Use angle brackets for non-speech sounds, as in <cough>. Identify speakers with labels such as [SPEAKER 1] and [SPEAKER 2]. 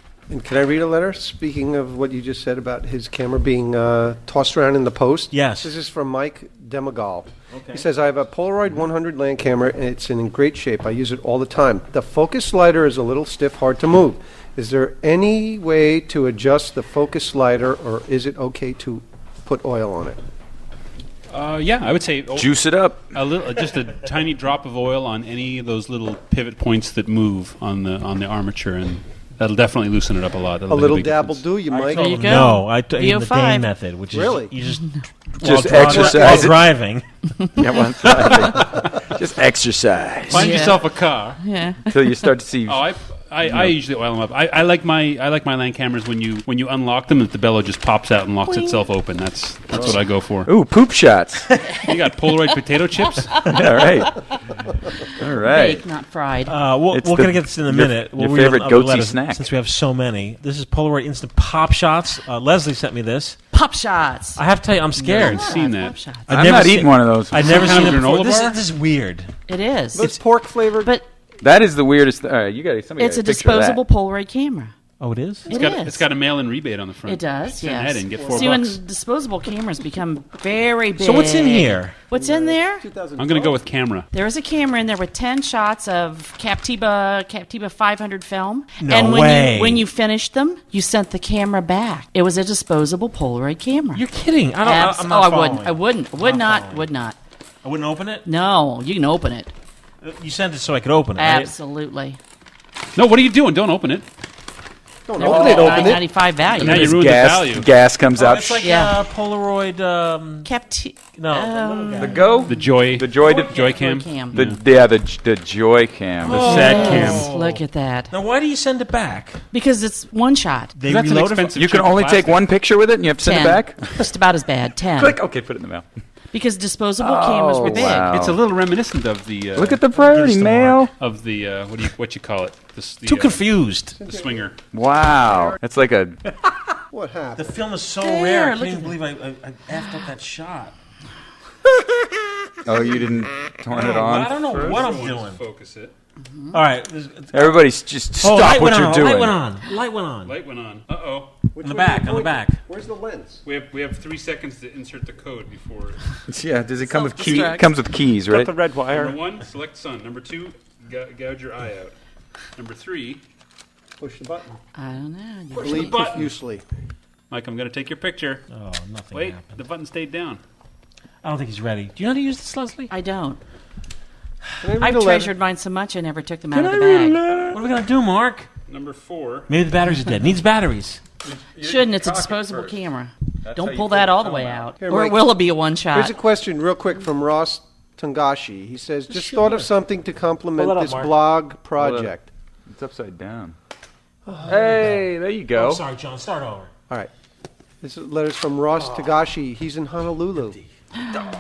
[SPEAKER 1] And can I read a letter? Speaking of what you just said about his camera being uh, tossed around in the post.
[SPEAKER 2] Yes.
[SPEAKER 1] This is from Mike Demagal.
[SPEAKER 2] Okay.
[SPEAKER 1] He says, I have a Polaroid 100 land camera and it's in great shape. I use it all the time. The focus slider is a little stiff, hard to move. Is there any way to adjust the focus slider or is it okay to put oil on it?
[SPEAKER 3] Uh, yeah, I would say oh,
[SPEAKER 4] Juice it up.
[SPEAKER 3] A little, just a tiny drop of oil on any of those little pivot points that move on the on the armature, and that'll definitely loosen it up a lot. That'll
[SPEAKER 1] A
[SPEAKER 3] make
[SPEAKER 1] little
[SPEAKER 3] big
[SPEAKER 1] dabble
[SPEAKER 3] difference.
[SPEAKER 1] do, you Mike.
[SPEAKER 5] There you go.
[SPEAKER 2] No, I t- in the
[SPEAKER 5] VO5.
[SPEAKER 2] Dane method, which is
[SPEAKER 1] Really?
[SPEAKER 2] you just <laughs>
[SPEAKER 4] Just
[SPEAKER 2] while dri-
[SPEAKER 4] exercise
[SPEAKER 2] while driving. <laughs>
[SPEAKER 4] yeah, one driving. Just exercise.
[SPEAKER 3] Find
[SPEAKER 5] Yeah.
[SPEAKER 3] yourself a car.
[SPEAKER 5] Yeah.
[SPEAKER 4] Until you start to see. <laughs>
[SPEAKER 3] Oh, I, I, I usually oil them up. I, I like my I like my land cameras when you when you unlock them, that the bellow just pops out and locks itself open. That's that's what I go for.
[SPEAKER 4] Ooh, poop shots. <laughs>
[SPEAKER 3] You got Polaroid potato chips. <laughs>
[SPEAKER 4] All right. All right.
[SPEAKER 5] Baked, not fried.
[SPEAKER 2] Uh, we'll,
[SPEAKER 4] It's
[SPEAKER 2] we're
[SPEAKER 4] the-
[SPEAKER 2] going to get this in a
[SPEAKER 4] your-
[SPEAKER 2] minute.
[SPEAKER 4] your
[SPEAKER 2] We'll read
[SPEAKER 4] favorite
[SPEAKER 2] other
[SPEAKER 4] goatsy
[SPEAKER 2] letters
[SPEAKER 4] snack.
[SPEAKER 2] since we have so many. This is Polaroid Instant Pop Shots. Uh, Leslie sent me this.
[SPEAKER 5] Pop shots.
[SPEAKER 2] I have to tell you, I'm scared.
[SPEAKER 3] I've seen that.
[SPEAKER 5] Pop shots.
[SPEAKER 2] I've
[SPEAKER 4] I'm
[SPEAKER 2] never
[SPEAKER 4] not
[SPEAKER 2] seen-
[SPEAKER 4] eating one of those.
[SPEAKER 2] I've
[SPEAKER 3] Some
[SPEAKER 2] never
[SPEAKER 3] kind
[SPEAKER 2] seen
[SPEAKER 3] of
[SPEAKER 2] it before.
[SPEAKER 3] granola
[SPEAKER 2] This
[SPEAKER 3] bar?
[SPEAKER 2] is, this is weird.
[SPEAKER 5] It is.
[SPEAKER 1] It's pork flavored.
[SPEAKER 5] but
[SPEAKER 4] That is the weirdest. All right, you got somebody.
[SPEAKER 5] it's
[SPEAKER 4] got
[SPEAKER 5] a
[SPEAKER 4] picture
[SPEAKER 5] disposable Polaroid camera.
[SPEAKER 2] Oh, it is.
[SPEAKER 3] It's
[SPEAKER 5] It
[SPEAKER 3] got
[SPEAKER 5] is.
[SPEAKER 3] it's got a mail-in rebate on the front.
[SPEAKER 5] It does,
[SPEAKER 3] Send
[SPEAKER 5] yes.
[SPEAKER 3] that in, get four
[SPEAKER 5] See,
[SPEAKER 3] bucks.
[SPEAKER 5] when disposable cameras become very big.
[SPEAKER 2] So what's in here?
[SPEAKER 5] What's in there?
[SPEAKER 3] I'm going to go with camera.
[SPEAKER 5] There is a camera in there with 10 shots of Captiva Captiva 500 film.
[SPEAKER 2] No
[SPEAKER 5] and when
[SPEAKER 2] way.
[SPEAKER 5] you when you finished them, you sent the camera back. It was a disposable Polaroid camera.
[SPEAKER 2] You're kidding. I don't.
[SPEAKER 5] Abs-
[SPEAKER 2] I'm not
[SPEAKER 5] oh, I wouldn't. I wouldn't. Would
[SPEAKER 2] Not
[SPEAKER 5] not. Would not.
[SPEAKER 2] I wouldn't open it.
[SPEAKER 5] No, you can open it.
[SPEAKER 2] You sent it so I could open it. right?
[SPEAKER 5] Absolutely.
[SPEAKER 3] No, what are you doing? Don't open it.
[SPEAKER 1] Don't open it, open it.
[SPEAKER 5] 995 value.
[SPEAKER 3] Now you
[SPEAKER 4] This
[SPEAKER 3] ruined the value.
[SPEAKER 4] gas comes
[SPEAKER 2] Oh,
[SPEAKER 4] out.
[SPEAKER 2] it's like
[SPEAKER 5] Yeah.
[SPEAKER 2] uh, Polaroid. Um,
[SPEAKER 5] Capti-
[SPEAKER 2] no, the
[SPEAKER 5] um,
[SPEAKER 4] the go.
[SPEAKER 3] The Joy.
[SPEAKER 4] The joy.
[SPEAKER 3] Joy,
[SPEAKER 4] Joy
[SPEAKER 3] cam.
[SPEAKER 5] cam.
[SPEAKER 4] The yeah. The the joy cam.
[SPEAKER 3] The sad
[SPEAKER 5] Yes,
[SPEAKER 3] cam.
[SPEAKER 5] Look at that.
[SPEAKER 2] Now, why do you send it back?
[SPEAKER 5] Because it's one shot.
[SPEAKER 2] They
[SPEAKER 3] That's an
[SPEAKER 2] reload it.
[SPEAKER 3] expensive.
[SPEAKER 4] You can
[SPEAKER 3] chunk of
[SPEAKER 4] only take
[SPEAKER 3] plastic.
[SPEAKER 4] one picture with it, and you have to send
[SPEAKER 5] Ten.
[SPEAKER 4] it back.
[SPEAKER 5] Just about as bad. Ten.
[SPEAKER 4] Click. Okay, put it in the mail.
[SPEAKER 5] Because disposable cameras were
[SPEAKER 4] Oh,
[SPEAKER 5] big.
[SPEAKER 4] wow.
[SPEAKER 3] It's a little reminiscent of the. Uh,
[SPEAKER 4] Look at the priority
[SPEAKER 2] Against the
[SPEAKER 4] mail.
[SPEAKER 3] of the uh, what do you what you call it? The, s- the,
[SPEAKER 2] Too
[SPEAKER 3] uh,
[SPEAKER 2] confused.
[SPEAKER 3] The swinger.
[SPEAKER 4] Wow, that's like a. <laughs>
[SPEAKER 1] What happened?
[SPEAKER 2] The film is so
[SPEAKER 5] There,
[SPEAKER 2] rare. I
[SPEAKER 5] look
[SPEAKER 2] can't even believe I, I, I effed up that shot. <laughs>
[SPEAKER 4] Oh, you didn't turn it on.
[SPEAKER 2] I don't know what I'm doing.
[SPEAKER 3] Focus it.
[SPEAKER 2] All right. this-
[SPEAKER 4] Everybody's just
[SPEAKER 2] Oh,
[SPEAKER 4] stop
[SPEAKER 2] light
[SPEAKER 4] what
[SPEAKER 2] went
[SPEAKER 4] you're
[SPEAKER 2] on.
[SPEAKER 4] doing.
[SPEAKER 2] Light went on. Light went on.
[SPEAKER 3] Light went on. Uh oh.
[SPEAKER 1] Which
[SPEAKER 2] On the
[SPEAKER 1] way are you
[SPEAKER 2] back, on the back.
[SPEAKER 1] Where's the lens?
[SPEAKER 3] We have we have three seconds to insert the code before. <laughs>
[SPEAKER 4] Yeah, does it come with key?
[SPEAKER 5] Self-destruct.
[SPEAKER 4] It comes with keys, right?
[SPEAKER 6] The red wire.
[SPEAKER 3] Number one, select sun. Number two, gou- gouge your eye out. Number three,
[SPEAKER 1] Push the button.
[SPEAKER 5] I don't know. You
[SPEAKER 1] Bleed
[SPEAKER 5] think-
[SPEAKER 3] button.
[SPEAKER 1] profusely.
[SPEAKER 3] Mike, I'm going to take your picture.
[SPEAKER 2] Oh, nothing
[SPEAKER 3] Wait,
[SPEAKER 2] happened.
[SPEAKER 3] the button stayed down.
[SPEAKER 2] I don't think he's ready. Do you know how to use this, Leslie?
[SPEAKER 5] I don't.
[SPEAKER 1] Can I read
[SPEAKER 5] I've treasured mine so much I never took them out of the bag.
[SPEAKER 2] What are we gonna do, Mark?
[SPEAKER 3] Number four.
[SPEAKER 2] Maybe the batteries are dead. Needs batteries.
[SPEAKER 5] Shouldn't. It's a
[SPEAKER 4] cock it
[SPEAKER 5] disposable
[SPEAKER 4] first.
[SPEAKER 5] camera.
[SPEAKER 4] That's
[SPEAKER 5] Don't pull
[SPEAKER 4] pull
[SPEAKER 5] that all the way
[SPEAKER 4] out.
[SPEAKER 5] out.
[SPEAKER 1] Here,
[SPEAKER 5] or
[SPEAKER 1] Mike.
[SPEAKER 5] will it be a one shot.
[SPEAKER 1] Here's a question, real quick, from Ross Tangashi. He says, just
[SPEAKER 2] Sure.
[SPEAKER 1] thought of something to complement
[SPEAKER 2] Pull up,
[SPEAKER 1] this
[SPEAKER 2] Mark.
[SPEAKER 1] blog project.
[SPEAKER 4] It's upside down. Oh, hey, there you go.
[SPEAKER 2] Oh, sorry, John. Start over.
[SPEAKER 1] All right. This is letters from Ross oh. Tagashi. He's in Honolulu.